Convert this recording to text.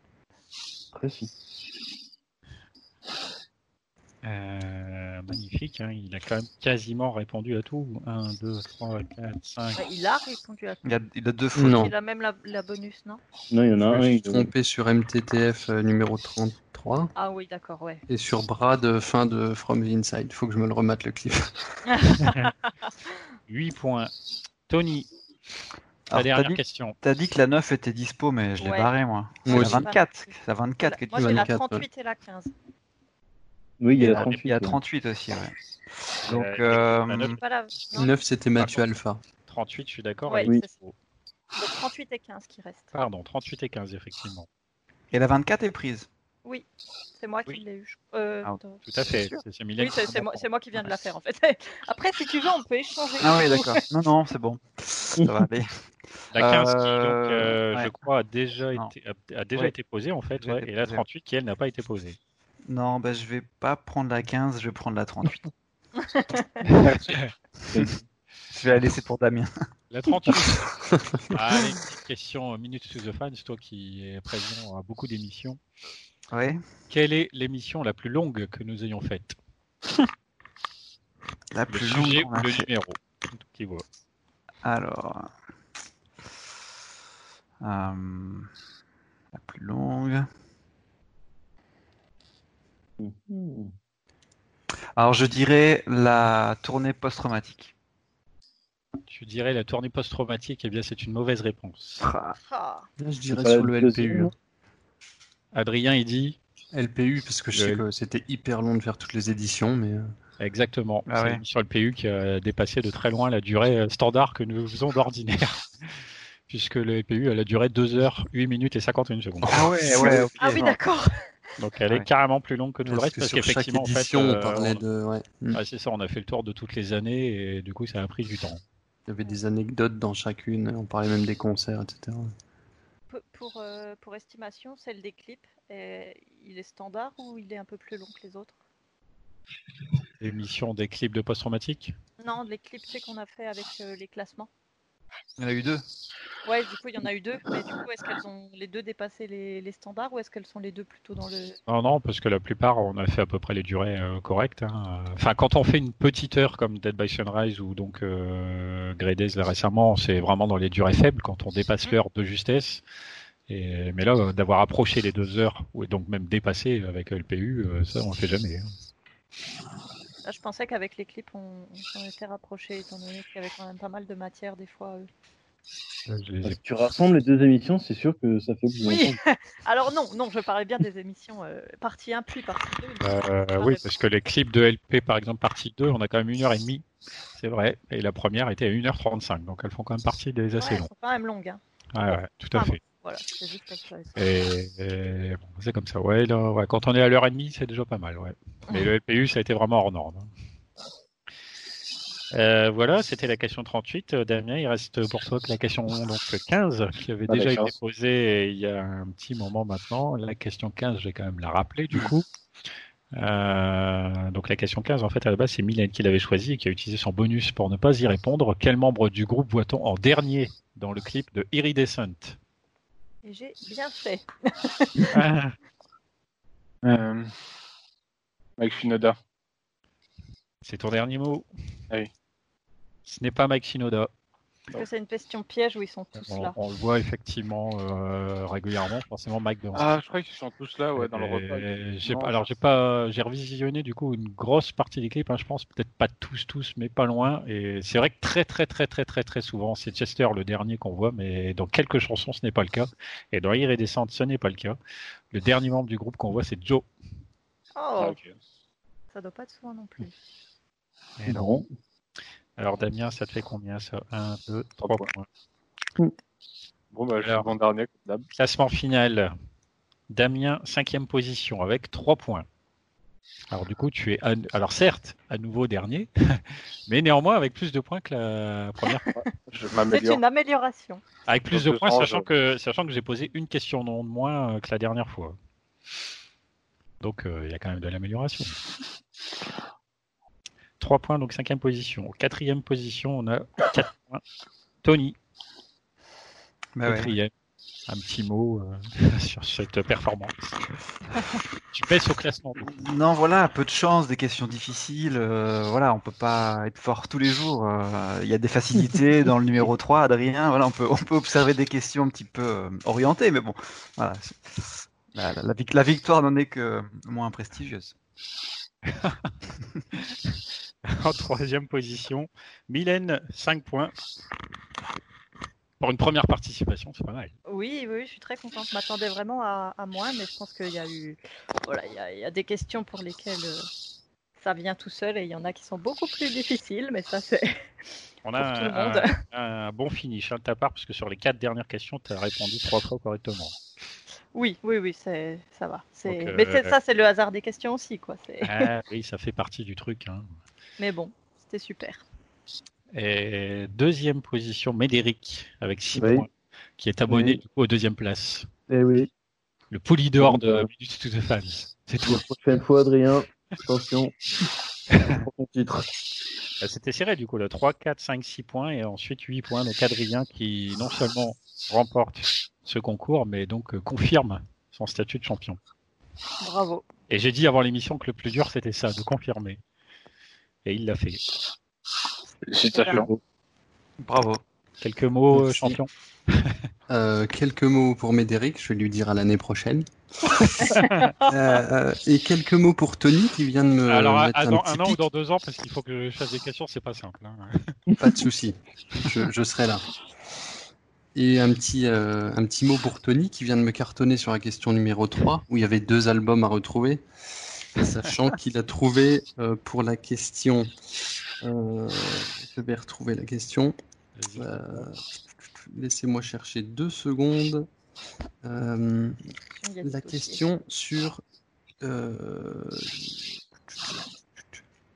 Précis. Euh, magnifique, hein, il a quand même quasiment répondu à tout. 1, 2, 3, 4, 5. Ouais, Il a répondu à tout. Il a, il a deux fois. Non, Il a même la, la bonus, non Non, il y en a je un. me suis il- trompé sur MTTF euh, numéro 33 Ah oui, d'accord, ouais. et sur Brad euh, fin de From the Inside. Faut que je me le remate le clip. 8 points. Tony, ta Alors, t'as dernière dit, question. t'as dit que la 9 était dispo, mais je l'ai Ouais. barré moi. Moi C'est aussi. la 24. C'est la 24 qui est Moi, dispo. j'ai la 24, 38 et la 15. Oui, il y a Ah, 38. Il y a ouais. 38 aussi, ouais. Donc, Euh, euh, la note C'est pas la... non, 9, c'était Mathieu Alpha. 38, je suis d'accord. Ouais, elle est c'est ça. trop. c'est 38 et 15 qui restent. Pardon, 38 et 15, effectivement. et la 24 est prise. C'est moi Oui. qui l'ai eu. je- euh, Ah, attends. Tout à fait. Sûr. C'est c'est Mylène Oui, c'est qui c'est moi, comprend. c'est moi qui viens de la faire en fait. Après, si tu veux, on peut échanger. Ah oui, d'accord. Non, non, c'est bon. Ça va aller. La 15 qui, donc, Euh, euh, ouais. je crois, a déjà, Non. été, a, a déjà Ouais. été posée, en fait, Déjà ouais, été et la posée. 38 qui, elle, n'a pas été posée. Non, bah, je vais pas prendre la 15, je vais prendre la 38. je vais la laisser pour Damien. La 38 Ah, Allez, petite question, euh, Minute to the Fans, toi qui es présent à beaucoup d'émissions. Oui. Quelle est l'émission la plus longue que nous ayons faite La Le plus longue. sujet qu'on ou a le fait. numéro qui voit. Alors. euh, La plus longue. Mhm. Alors, je dirais la tournée post-traumatique. Tu dirais la tournée post-traumatique, eh bien, c'est une mauvaise réponse. Ah, Là, je dirais pas sur la le deuxième, LPU. hein. Adrien, il dit LPU, parce que je Le sais L- que c'était hyper long de faire toutes les éditions, mais. euh, exactement. Ah ouais. c'est l'émission LPU qui a dépassé de très loin la durée euh, standard que nous faisons d'ordinaire. Puisque le LPU, elle a duré 2 heures, 8 minutes et 51 secondes. Ah ouais, ouais, ok. Ah oui, d'accord. Donc elle Ouais. est carrément plus longue que tout le parce reste que parce sur chaque qu'effectivement, en fait, édition, euh, on parlait de. ouais. Mm. Ah, c'est ça, on a fait le tour de toutes les années et du coup, ça a pris du temps. Il y avait des anecdotes dans chacune, on parlait même des concerts, etc. P- Pour, euh, pour estimation, celle des clips, euh, il est standard ou il est un peu plus long que les autres L'émission des clips de post-traumatique Non, les clips, c'est qu'on a fait avec euh, les classements. Il y en a eu deux. Ouais, du coup, il y en a eu deux. Mais du coup, est-ce qu'elles ont les deux dépassé les, les standards ou est-ce qu'elles sont les deux plutôt dans le. Non, non, parce que la plupart, on a fait à peu près les durées euh, correctes. hein. Enfin, quand on fait une petite heure comme Dead by Sunrise ou donc euh, Grey Days, là récemment, c'est vraiment dans les durées faibles quand on dépasse l'heure de justesse. Et, mais là, euh, d'avoir approché les deux heures, ou donc même dépassé avec LPU, euh, ça, on le fait jamais. hein. Là, Ah, je pensais qu'avec les clips, on, on s'en était rapproché, étant donné qu'il y avait quand même pas mal de matière des fois. euh. Je les ai- Si tu rassembles les deux émissions, c'est sûr que ça fait plus Oui longtemps. Alors, non, non, je parlais bien des émissions euh, partie 1 puis partie 2. Euh, oui, parce que les clips de LP, par exemple, partie 2, on a quand même une heure et demie, c'est vrai. Et la première était à 1h35, donc elles font quand même partie des Ouais, assez elles longues. sont quand même longues. hein. Ouais, ouais, tout à Ah, fait. Voilà, c'est juste comme ça. elles sont- Et, et bon, c'est comme ça, ouais, là, ouais, Quand on est à l'heure et demie, c'est déjà pas mal, ouais. Mais le LPU, ça a été vraiment hors norme. hein. Euh, voilà, c'était la question 38. Euh, Damien, il reste pour toi que la question donc, 15, qui avait Ah, déjà été d'accord. posée il y a un petit moment maintenant. La question 15, je vais quand même la rappeler, du coup. Euh, donc la question 15, en fait, à la base, c'est Mylène qui l'avait choisie et qui a utilisé son bonus pour ne pas y répondre. Quel membre du groupe voit-on en dernier dans le clip de Iridescent Et j'ai bien fait. Euh... Mike Shinoda. C'est ton dernier mot Ah oui. Ce n'est pas Mike Shinoda. Parce que c'est une question piège où ils sont tous On, là. on le voit effectivement euh, régulièrement, forcément Mike devant. Ah, je crois qu'ils sont tous là, ouais, dans le repas. Et j'ai Non. pas- alors j'ai pas, j'ai revisionné du coup une grosse partie des clips, hein, je pense peut-être pas tous tous, mais pas loin. Et c'est vrai que très très très très très très souvent c'est Chester le dernier qu'on voit, mais dans quelques chansons ce n'est pas le cas. Et dans Iridescent ce n'est pas le cas. Le dernier membre du groupe qu'on voit c'est Joe. Ah, Oh, ok. ça doit pas être souvent non plus. Et non. Alors Damien, ça te fait combien ça 1, 2, 3 points. points. Bon, bah, je suis Alors. mon dernier, comme d'hab. Classement final. Damien, cinquième position avec 3 points. Alors du coup, tu es à- alors certes à nouveau dernier, mais néanmoins avec plus de points que la première. fois. Je C'est m'améliore. une amélioration. Avec plus de Donc, points, je change. sachant que sachant que j'ai posé une question non de moins euh, que la dernière fois. Donc euh, il y a quand même de l'amélioration. 3 points, donc cinquième position. Quatrième position, on a 4 points. Tony, Bah ouais. quatrième. Un petit mot euh, sur cette performance. tu baisses au classement. Non, voilà, peu de chance, des questions difficiles. euh, voilà, on peut pas être fort tous les jours. euh, Il y a des facilités dans le numéro 3, Adrien. Voilà, on peut, on peut observer des questions un petit peu euh, orientées, mais bon, voilà. c'est- La, la- la vic- la victoire n'en est que moins prestigieuse. En troisième position, Mylène, 5 points. Pour une première participation, c'est pas mal. Oui, oui, je suis très contente. Je m'attendais vraiment à, à moins, mais je pense qu'il y a eu. Voilà, il y a, il y a des questions pour lesquelles euh, ça vient tout seul et il y en a qui sont beaucoup plus difficiles, mais ça, c'est On pour a tout le un, monde. un- un bon finish hein, de ta part, parce que sur les quatre dernières questions, tu as répondu trois fois correctement. Oui, oui, oui, c'est ça va. C'est... Donc, euh, Mais c'est- ça, c'est le hasard des questions aussi, quoi. C'est... Ah, oui, ça fait partie du truc. hein. Mais bon, c'était super. Et deuxième position, Médéric, avec 6 Oui. points, qui est abonné Oui. du coup, aux deuxième place. Eh oui, Le polydor de Euh, Minutes to the Fans. C'est tout. la prochaine fois, Adrien, attention. Pour ton titre. Euh, C'était serré du coup, le 3, 4, 5, 6 points et ensuite 8 points. Donc Adrien qui non seulement remporte ce concours, mais donc euh, confirme son statut de champion. Bravo. Et j'ai dit avant l'émission que le plus dur c'était ça, de confirmer. Et il l'a fait. Citation. Bravo. Quelques mots, euh, Merci. champion Euh, quelques mots pour Médéric, je vais lui dire à l'année prochaine. Euh, euh, et quelques mots pour Tony qui vient de me Alors, à- mettre à un dans petit un an ou pic. dans deux ans, parce qu'il faut que je fasse des questions, c'est pas simple. hein. Pas de souci, je, je serai là. Et un petit, euh, un petit mot pour Tony qui vient de me cartonner sur la question numéro 3, où il y avait deux albums à retrouver, sachant qu'il a trouvé euh, pour la question... euh, je vais retrouver la question. Vas-y. Euh, Laissez-moi chercher deux secondes. Euh, Il y a du la dossier. question sur... euh,